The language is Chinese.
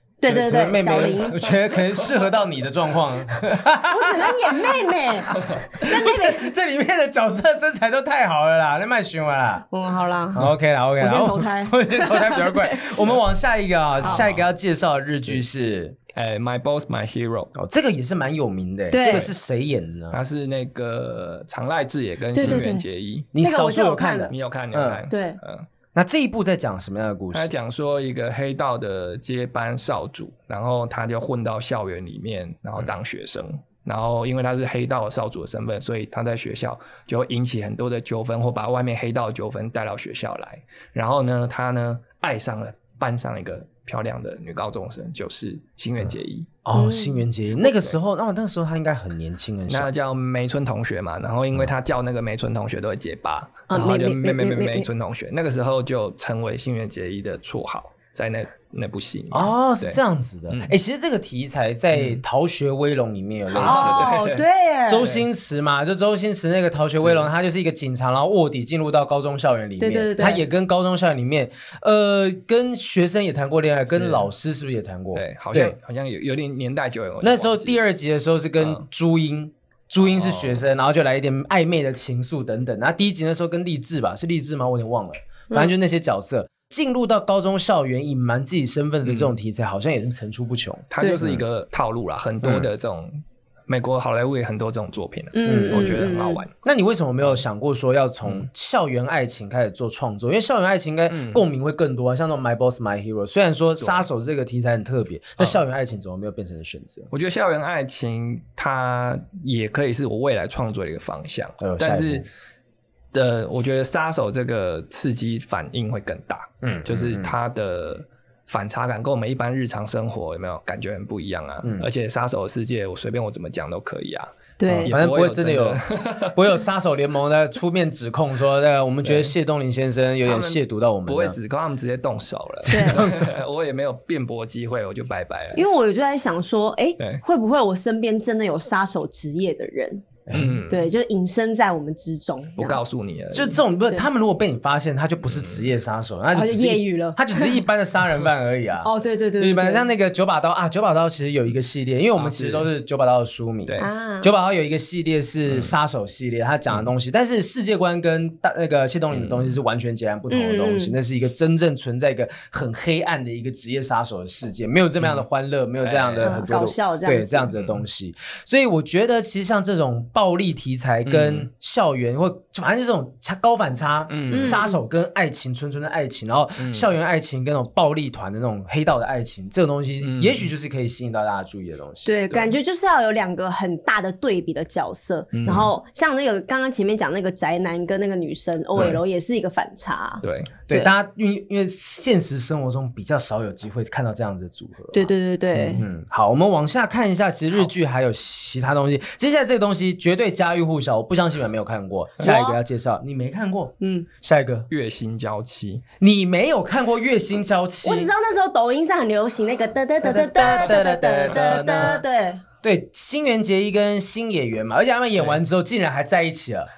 对对可能对，妹小妹林，， 我觉得可能适合到你的状况。我只能演妹妹。 这里面的角色身材都太好了啦，那卖熊了啦。嗯，好啦， OK 啦，OK 啦，我先投胎 我先投胎比较快 对。我们往下一个啊，下一个要介绍的日剧是哎、m y Boss My Hero，哦，这个也是蛮有名的，对这个是谁演的呢？他是那个长濑智也跟对新对垣对结衣。你这个少我数就有有看看的了你，有看？你有看？对嗯。那这一部在讲什么样的故事他？讲说一个黑道的接班少主，然后他就混到校园里面，然后当学生。然后，因为他是黑道少主的身份，所以他在学校就会引起很多的纠纷，或把外面黑道的纠纷带到学校来。然后呢，他呢爱上了班上一个漂亮的女高中生，就是新垣结衣，哦，嗯新垣结衣那个时候，那、哦、那个时候他应该很年轻，很小那。叫梅村同学嘛。然后，因为他叫那个梅村同学都会结巴，啊然后就梅梅梅梅梅梅梅梅村同学，那个时候就成为新垣结衣的绰号，在那那部戏里面哦，对是这样子的。哎、其实这个题材在《逃学威龙》里面有类似的。哦，对对对对耶，周星驰嘛，就周星驰那个《逃学威龙》，他就是一个警察，然后卧底进入到高中校园里面。对对对对他也跟高中校园里面，呃，跟学生也谈过恋爱，跟是老师是不是也谈过？对，好像好像有有点年代久远。我那时候忘记第二集的时候是跟嗯哦朱茵，朱茵是学生，然后就来一点暧昧的情愫等等。然后第一集那时候跟励志吧，是励志吗？我有点忘了，反正就那些角色。进入到高中校园隐瞒自己身份的这嗯种题材，好像也是层出不穷。它就是一个套路啦，很多嗯的这种美国好莱坞也很多这种作品啊嗯我觉得很好玩。那你为什么没有嗯想过说要从校园爱情开始做创作？因为校园爱情应该嗯共鸣会更多啊，像那种 My Boss My Hero，虽然说杀手这个题材很特别，嗯但校园爱情怎么没有变成选择？我觉得校园爱情它也可以是我未来创作的一个方向哎呦，但下一是步。呃，我觉得杀手这个刺激反应会更大，嗯就是它的反差感跟我们一般日常生活有没有感觉很不一样啊？嗯而且杀手的世界，我随便我怎么讲都可以啊，对也反正不会真的有不，不会有 杀手联盟在出面指控说，那个我们觉得谢东林先生有他点们亵渎到我们这样，不会只告他们直接动手了，对 我也没有辩驳机会，我就拜拜了。因为我就在想说，哎、对会不会我身边真的有杀手职业的人？嗯，对，就隐身在我们之中。不告诉你而已，就这种不是对他们如果被你发现，他就不是职业杀手，他然后就就只是业余了他就只是一般的杀人犯而已啊。这样 哦，对对对一对般对，像那个九把刀啊，九把刀其实有一个系列，因为我们其实都是九把刀的书迷。对啊，九把刀有一个系列嗯是杀手系列，他讲的东西，但是世界观跟大那个谢东嗯林的东西是完全截然不同的东嗯西。嗯那是一个真正存在一个很黑暗的一个职业杀手的世界，没有这么样的欢乐，没有这样的嗯哎很多的搞笑这样对子这样子的东西。所以我觉得，其实像这种暴力题材跟嗯校园或反正这种差高反差，嗯杀手跟爱情，纯纯的爱情，然后校园爱情跟那种暴力团的那种黑道的爱情，这种东西嗯也许就是可以吸引到大家注意的东西。对，感觉就是要有两个很大的对比的角色，然后像那个刚刚前面讲那个宅男跟那个女生 OL 也是一个反差。对，对，对大家因为因为现实生活中比较少有机会看到这样子的组合。啊对。对对对，嗯，好，我们往下看一下，其实日剧还有其他东西。接下来这个东西绝对家喻户晓，我不相信你们没有看过。下一个要介绍，你没看过，嗯，下一个月薪娇妻，你没有看过《月薪娇妻我只》知道。那时候抖音上很流行那个哒哒哒哒哒哒哒哒哒哒，对，对，新垣结衣跟新演员嘛，而且他们演完之后竟然还在一起了，